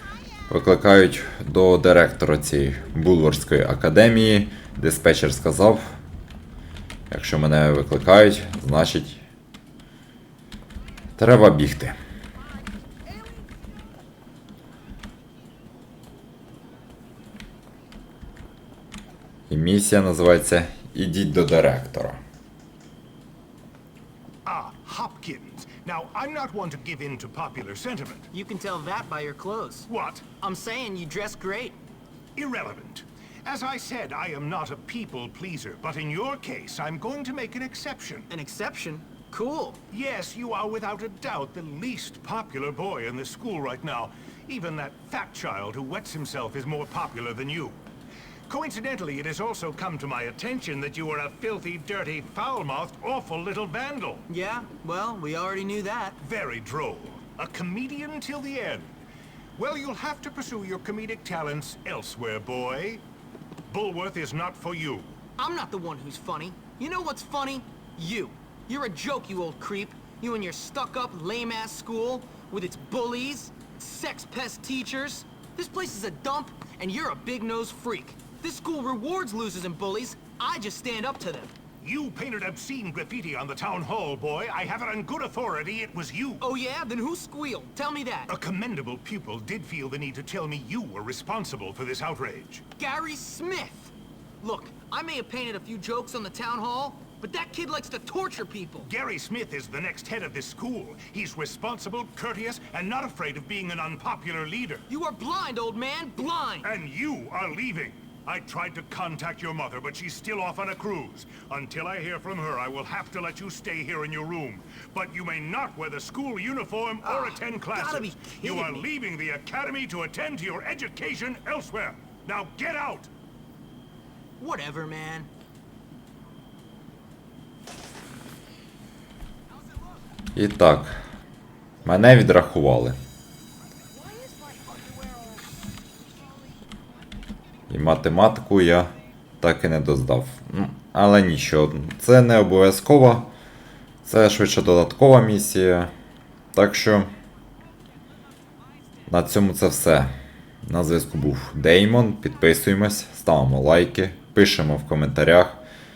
викликають до директора цієї Булворської академії. Диспетчер сказав. Якщо мене викликають, значить. Треба бігти. І місія називається Ідіть до директора. Ah, Hopkins. Now, I'm not one to give in to popular sentiment. You can tell that by your clothes. What? I'm saying you dress great. Irrelevant. As I said, I am not a people pleaser, but in your case, I'm going to make an exception. An exception? Cool. Yes, you are without a doubt the least popular boy in the school right now. Even that fat child who wets himself is more popular than you. Coincidentally, it has also come to my attention that you are a filthy, dirty, foul-mouthed, awful little vandal. Yeah, well, we already knew that. Very droll. A comedian till the end. Well, you'll have to pursue your comedic talents elsewhere, boy. Bulworth is not for you. I'm not the one who's funny. You know what's funny? You. You're a joke, you old creep. You and your stuck-up, lame-ass school with its bullies, sex pest teachers. This place is a dump, and you're a big-nosed freak. This school rewards losers and bullies. I just stand up to them. You painted obscene graffiti on the town hall, boy. I have it on good authority it was you. Oh yeah? Then who squealed? Tell me that. A commendable pupil did feel the need to tell me you were responsible for this outrage. Gary Smith! Look, I may have painted a few jokes on the town hall, but that kid likes to torture people. Gary Smith is the next head of this school. He's responsible, courteous, and not afraid of being an unpopular leader. You are blind, old man, blind! And you are leaving. I tried to contact your mother, but she's still off on a cruise. Until I hear from her, I will have to let you stay here in your room. But you may not wear the school uniform or ah, attend classes. you are me. leaving the academy to attend to your education elsewhere. Now get out! Whatever, man. Итак, так, мене відрахували. І математику я так і не доздав. Але нічого, це не обов'язково. Це швидше додаткова місія. Так що. На цьому це все. На зв'язку був Деймон. Підписуємось, ставимо лайки, пишемо в коментарях.